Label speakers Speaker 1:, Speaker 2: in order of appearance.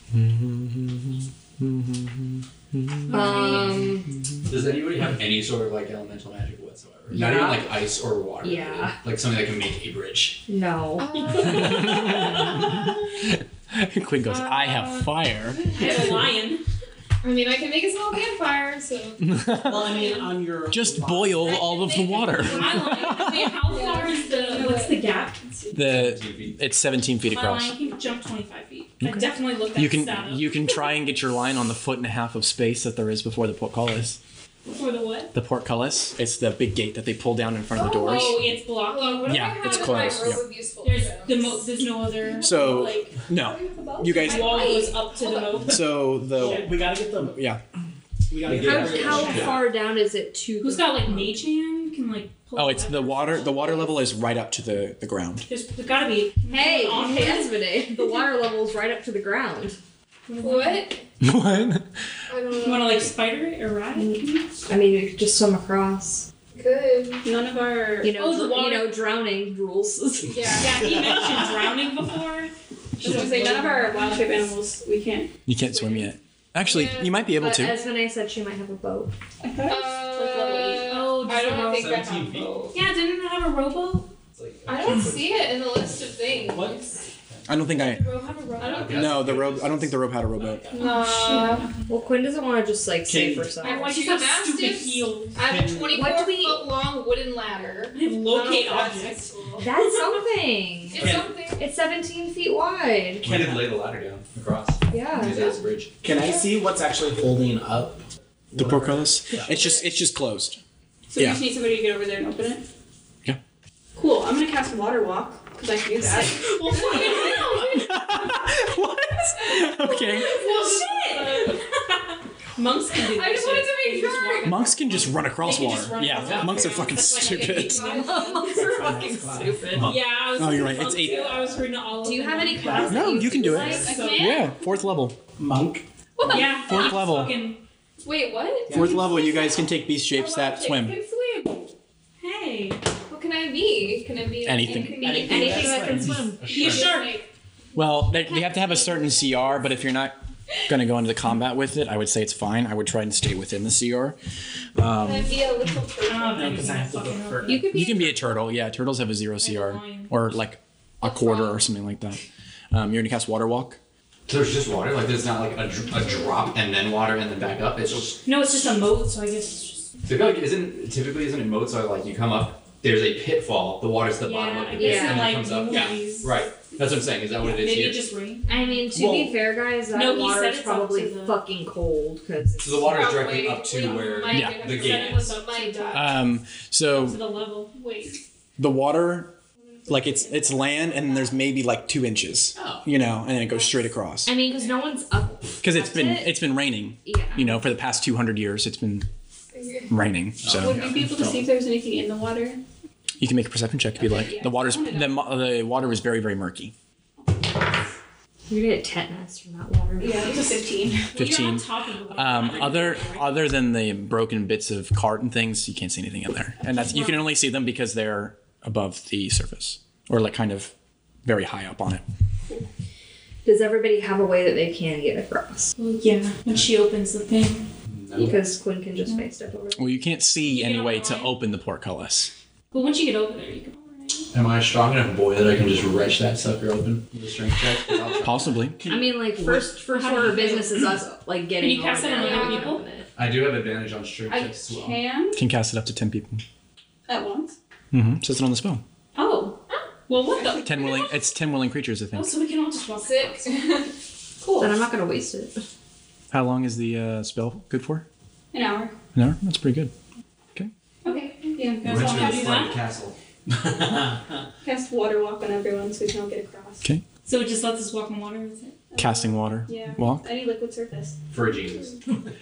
Speaker 1: Um,
Speaker 2: Does anybody have any sort of like elemental magic whatsoever? Not even
Speaker 1: Yeah.
Speaker 2: like ice or water.
Speaker 1: Yeah.
Speaker 2: really. Like something that can make a bridge.
Speaker 1: no.
Speaker 3: Quinn goes, I have fire.
Speaker 4: I have a lion.
Speaker 5: I mean, I can make a small campfire, so.
Speaker 6: Well, I mean, on your.
Speaker 3: Just boil all of the water.
Speaker 4: My lion. I mean, how far is the, what's the gap?
Speaker 3: The
Speaker 2: TV.
Speaker 3: it's 17 feet
Speaker 4: My
Speaker 3: across.
Speaker 4: lion can jump 25 feet. I definitely looked at
Speaker 3: You
Speaker 4: that
Speaker 3: can
Speaker 4: up.
Speaker 3: you can try and get your line on the foot and a half of space that there is before the portcullis.
Speaker 4: For the what?
Speaker 3: The portcullis. It's the big gate that they pull down in front of the
Speaker 5: Oh,
Speaker 3: doors.
Speaker 4: Oh, it's blocked.
Speaker 5: Hello, what do
Speaker 3: Yeah,
Speaker 5: I have
Speaker 3: it's
Speaker 5: in
Speaker 3: closed,
Speaker 5: My robe
Speaker 3: yeah.
Speaker 5: of useful
Speaker 4: There's
Speaker 5: items?
Speaker 4: the mo- there's no other
Speaker 3: So-
Speaker 4: like
Speaker 3: No, you guys.
Speaker 4: wall goes up to the moat.
Speaker 3: So
Speaker 6: Oh,
Speaker 3: the
Speaker 6: we gotta get the.
Speaker 3: yeah.
Speaker 6: We gotta get the.
Speaker 1: How, how far down is it to?
Speaker 4: Who's
Speaker 1: the-
Speaker 4: got like mage hand can like pull
Speaker 3: Oh,
Speaker 4: it
Speaker 3: it's
Speaker 4: up.
Speaker 3: the water. The water level is right up to the the ground.
Speaker 4: There's, there's gotta be
Speaker 1: Hey,
Speaker 4: on
Speaker 1: hey, Esmond, the water level's right up to the ground.
Speaker 5: What? I
Speaker 3: What?
Speaker 5: don't
Speaker 4: You
Speaker 5: know.
Speaker 4: wanna like spider it or ride?
Speaker 1: I mean, you could just swim across.
Speaker 5: Good.
Speaker 4: Mm-hmm. None of our
Speaker 1: You know,
Speaker 4: oh, the
Speaker 1: dr-
Speaker 4: water.
Speaker 1: you know, drowning rules.
Speaker 5: Yeah.
Speaker 4: yeah, he mentioned drowning before.
Speaker 7: I was gonna say none of our wild type animals we can't.
Speaker 3: You can't swim yet. Actually,
Speaker 5: Yeah,
Speaker 3: you might be able
Speaker 1: but
Speaker 3: to.
Speaker 1: Esmond said she might have a boat.
Speaker 7: I thought it was like level eight.
Speaker 5: Uh,
Speaker 4: Oh,
Speaker 5: I don't think I have
Speaker 2: 17 feet.
Speaker 5: both.
Speaker 4: Yeah, didn't it have a rowboat?
Speaker 2: It's like
Speaker 5: I don't see it in the list of things.
Speaker 6: What?
Speaker 4: uh,
Speaker 3: I don't think I.
Speaker 4: Did row have a
Speaker 5: I
Speaker 4: rowboat?
Speaker 5: don't.
Speaker 3: No, the rope. I don't think the rope had a
Speaker 2: Oh,
Speaker 3: rowboat.
Speaker 5: Uh,
Speaker 1: Well, Quinn doesn't want to just like save
Speaker 6: Can-
Speaker 1: herself.
Speaker 5: I want-
Speaker 4: She's
Speaker 5: you
Speaker 4: got stupid
Speaker 5: gymnastics?
Speaker 4: heels.
Speaker 5: I have a
Speaker 1: What do
Speaker 5: 24
Speaker 1: we-
Speaker 5: foot long wooden ladder.
Speaker 4: I have locate
Speaker 5: None of that's
Speaker 4: objects.
Speaker 5: useful.
Speaker 1: That's something.
Speaker 5: It's something.
Speaker 1: It's 17 feet wide.
Speaker 2: We could lay the ladder down across.
Speaker 4: Oh,
Speaker 2: Use
Speaker 1: Yeah.
Speaker 2: that as a bridge.
Speaker 6: Can I see what's actually holding up?
Speaker 3: The
Speaker 6: whatever-
Speaker 3: portcullis. It's just it's just closed.
Speaker 7: So
Speaker 3: Yeah.
Speaker 7: we just need somebody to get over there and open it.
Speaker 3: Yeah.
Speaker 7: Cool. I'm gonna cast water walk because I can do that.
Speaker 4: Well, fucking hell.
Speaker 3: what? Okay.
Speaker 4: well, shit. Monks can do that
Speaker 5: I just wanted
Speaker 4: shit.
Speaker 5: to make
Speaker 4: They just
Speaker 5: sure.
Speaker 4: walk
Speaker 3: Monks can just run across
Speaker 4: They can just
Speaker 3: water.
Speaker 4: run
Speaker 3: Yeah,
Speaker 4: across.
Speaker 3: monks are fucking stupid.
Speaker 1: Monks are fucking stupid.
Speaker 4: Yeah, I was
Speaker 3: Oh, you're right,
Speaker 4: thinking
Speaker 3: it's
Speaker 4: monk
Speaker 3: eight.
Speaker 4: too. I was reading all
Speaker 1: Do you have any
Speaker 4: classes?
Speaker 1: classes?
Speaker 3: No, you can do it.
Speaker 1: Like,
Speaker 4: So,
Speaker 3: Yeah, fourth level.
Speaker 6: Monk.
Speaker 4: yeah,
Speaker 3: Fourth
Speaker 4: I'm
Speaker 3: level.
Speaker 4: fucking-
Speaker 5: Wait, what?
Speaker 3: Fourth level, you guys can take beast shapes that swim.
Speaker 5: Can swim.
Speaker 4: Hey,
Speaker 5: What can I be? Can I be
Speaker 3: Anything.
Speaker 5: Anything.
Speaker 1: Anything that can swim.
Speaker 4: be a shark.
Speaker 3: Well, they, they have to have a certain CR, but if you're not going to go into combat with it, I would say it's fine. I would try and stay within the Um, CR.
Speaker 5: Can I be a little person?
Speaker 4: I don't know
Speaker 6: Because I have to look for.
Speaker 1: You could be.
Speaker 3: You can be a turtle. Yeah, turtles have a zero CR or like a
Speaker 5: That's
Speaker 3: quarter
Speaker 5: fine.
Speaker 3: or something like that. Um, you're going to cast water walk.
Speaker 2: There's just water. Like there's not like a, dr- a drop and then water and then back up. It's just
Speaker 4: No, it's just a moat, so I guess it's just.
Speaker 2: I feel like it isn't typically isn't it moats are like you come up. There's a pitfall. The water's at the bottom
Speaker 4: yeah,
Speaker 2: of
Speaker 4: I
Speaker 2: the
Speaker 4: guess
Speaker 2: pit, and
Speaker 4: in
Speaker 2: then
Speaker 4: like
Speaker 2: it comes up. Yeah.
Speaker 4: movies.
Speaker 2: Right. That's what I'm saying. Is that what it is
Speaker 4: Maybe
Speaker 2: here?
Speaker 4: it just rain.
Speaker 1: I mean, to be
Speaker 6: Well-
Speaker 1: fair, guys, that
Speaker 4: No, he
Speaker 1: water
Speaker 4: said
Speaker 1: is
Speaker 4: it's up to
Speaker 1: probably
Speaker 4: the-
Speaker 1: fucking cold because
Speaker 2: so the water is
Speaker 5: Probably.
Speaker 2: directly up to
Speaker 5: We
Speaker 2: where
Speaker 5: might
Speaker 3: Yeah.
Speaker 5: have
Speaker 2: the
Speaker 5: to
Speaker 2: gate
Speaker 5: set
Speaker 2: is.
Speaker 5: it with a mic Uh, dot.
Speaker 3: Um,
Speaker 4: To
Speaker 3: so
Speaker 4: the level.
Speaker 7: Wait.
Speaker 3: the water, like it's it's land, and there's maybe like two inches,
Speaker 2: Oh.
Speaker 3: you know, and then it goes straight across
Speaker 1: I mean, because no one's up.
Speaker 3: because it's been
Speaker 1: That's it.
Speaker 3: it's been raining.
Speaker 1: Yeah.
Speaker 3: You know, for the past two hundred years, it's been raining. So
Speaker 1: Oh.
Speaker 7: Would we be able to see if there's anything in the water?
Speaker 3: you can make a perception check if you like. The water's the, mo- the water is very very murky.
Speaker 1: You're gonna get tetanus from that water.
Speaker 7: Yeah, it's a 15.
Speaker 4: Well, you're on
Speaker 3: Fifteen.
Speaker 4: top of the water.
Speaker 3: Um, other other than the broken bits of cart and things, you can't see anything in there, and that's you can only see them because they're above the surface or like kind of very high up on it.
Speaker 1: Does everybody have a way that they can get across?
Speaker 4: Well, yeah, when she opens the thing.
Speaker 1: Because Quinn can just face step over. it.
Speaker 3: Well, you can't see any
Speaker 4: don't
Speaker 3: way
Speaker 4: know
Speaker 3: to
Speaker 4: why.
Speaker 3: open the portcullis.
Speaker 4: But once you get over there, you can. alright.
Speaker 2: Am I a strong enough boy that I can just wrench that sucker open with a strength check? 'Cause I'll try.
Speaker 3: Possibly.
Speaker 1: I mean, like first first
Speaker 4: how do
Speaker 1: order
Speaker 4: you
Speaker 1: of business is us like getting.
Speaker 4: you cast
Speaker 1: on
Speaker 4: it on
Speaker 1: there
Speaker 4: other
Speaker 1: and
Speaker 4: people?
Speaker 1: open it.
Speaker 2: I do have advantage on strength
Speaker 7: I
Speaker 2: checks as well.
Speaker 7: can
Speaker 3: Can cast it up to 10 people.
Speaker 7: at once.
Speaker 3: Mm-hmm. Says it on the spell.
Speaker 7: Oh,
Speaker 4: Well, what the?
Speaker 3: 10 willing, it's 10 willing creatures, I
Speaker 4: Oh,
Speaker 3: think.
Speaker 4: so we can all just walk.
Speaker 5: Sick.
Speaker 7: cool.
Speaker 1: Then I'm not gonna waste it.
Speaker 3: How long is the uh, spell good for?
Speaker 7: An hour.
Speaker 3: An hour? That's pretty good.
Speaker 7: Okay.
Speaker 4: Yeah,
Speaker 2: Went
Speaker 4: guys,
Speaker 2: to
Speaker 4: I'll have
Speaker 2: the
Speaker 4: you
Speaker 2: flight
Speaker 4: that.
Speaker 2: castle.
Speaker 7: Cast water walk on everyone so we can all get across.
Speaker 4: So it just lets us walk on water, is it?
Speaker 3: Casting water.
Speaker 7: Yeah.
Speaker 3: Walk.
Speaker 7: Any liquid surface.
Speaker 2: For a genius.